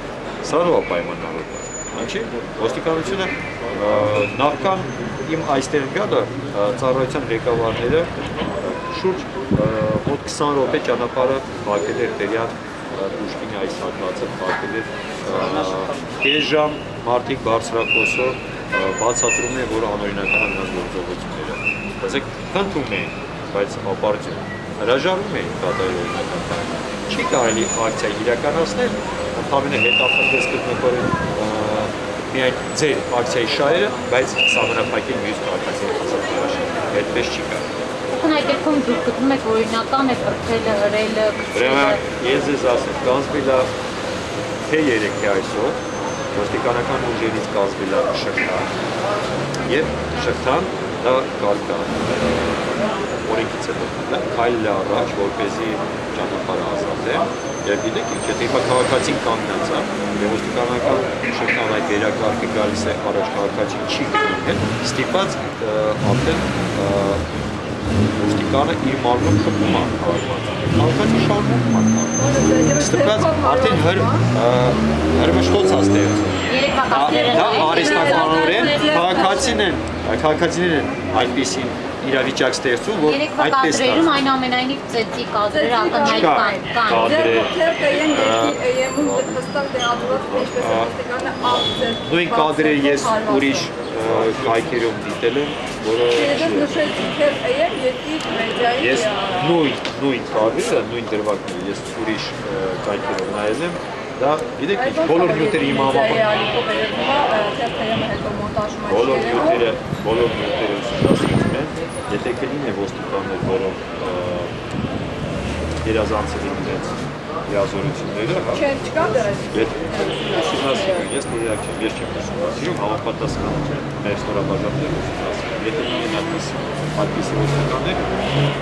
Սա ո՞ր պայմանավորված Ինչի՞ ոստիկանությունը նախքան իմ այստեղ գալը ծառայության ղեկավարները շուրջ մոտ 20 րոպե ճանապարհը փակել էր Տերյան Պուշկինի այս հատվածը փակել էր կես ժամ մարդիկ բարձրակոսով բացատրում են որ անօրինական են նրանց գործողությունները ասեք խնդրում են բայց ապարդյուն հրաժարվում են կատարել օրինական կայանը չի կարելի ակցիա իրականացնել ընդհանրապես հետախնդրես կտնկորեն միայն ձեր ակցիայի շահերը, բայց սահմանափակել մյուս քաղաքացիների հասարակության։ Այդպես չի կարող։ Դեպքում դուք գտնում եք օրինական է բրբելը, հրելը, Ուրեմն ես ձեզ ասեմ, կանցվելա թե 3 թե այսօր ոստիկանական ուժերից կազմելա շղթան եւ շղթան դա կարգա օրենքից հետո դա քայլ առաջ որպեսի ճանապարհը ազատեն Եվ գիտեք ինչ, եթե հիմա քաղաքացին կանգնած է, ոստիկանական շրջան այդ վերակարգը գալիս է առաջ քաղաքացին չի գնում հետ, ստիպած արդեն ոստիկանը իր մարմնում խփում է քաղաքացի շարունակում է ստիպած արդեն հր հրմշտոց է ստեղծում դա արհեստականորեն քաղաքացին են քաղաքացիներն են այդպեսին իրավիճակ ստեղծում, որ այդպես կա։ Երեք այնուամենայնիվ ծեցի կադրերը ակնհայտ կան, կան։ Նույն կադրերը ես ուրիշ կայքերում դիտել եմ, որը Ես նույն նույն կադրերը, նույն դրվագները ես ուրիշ կայքերում նայել եմ, դա գիտեք ինչ բոլոր նյութերը իմ համապատասխան բոլոր նյութերը բոլոր նյութերը ուսումնասիրում եթե կլինի ոստիկաններ որոնք երազանցել են իրենց հիազորությունները հա Չեն չկա դեռ Եթե ուսումնասիրում ես տեղյակ չեմ ես չեմ ուսումնասիրում համապատասխան մեր ստորաբաժանումները ուսումնասիրում եթե այդպիսի այդպիսի ոստիկաններ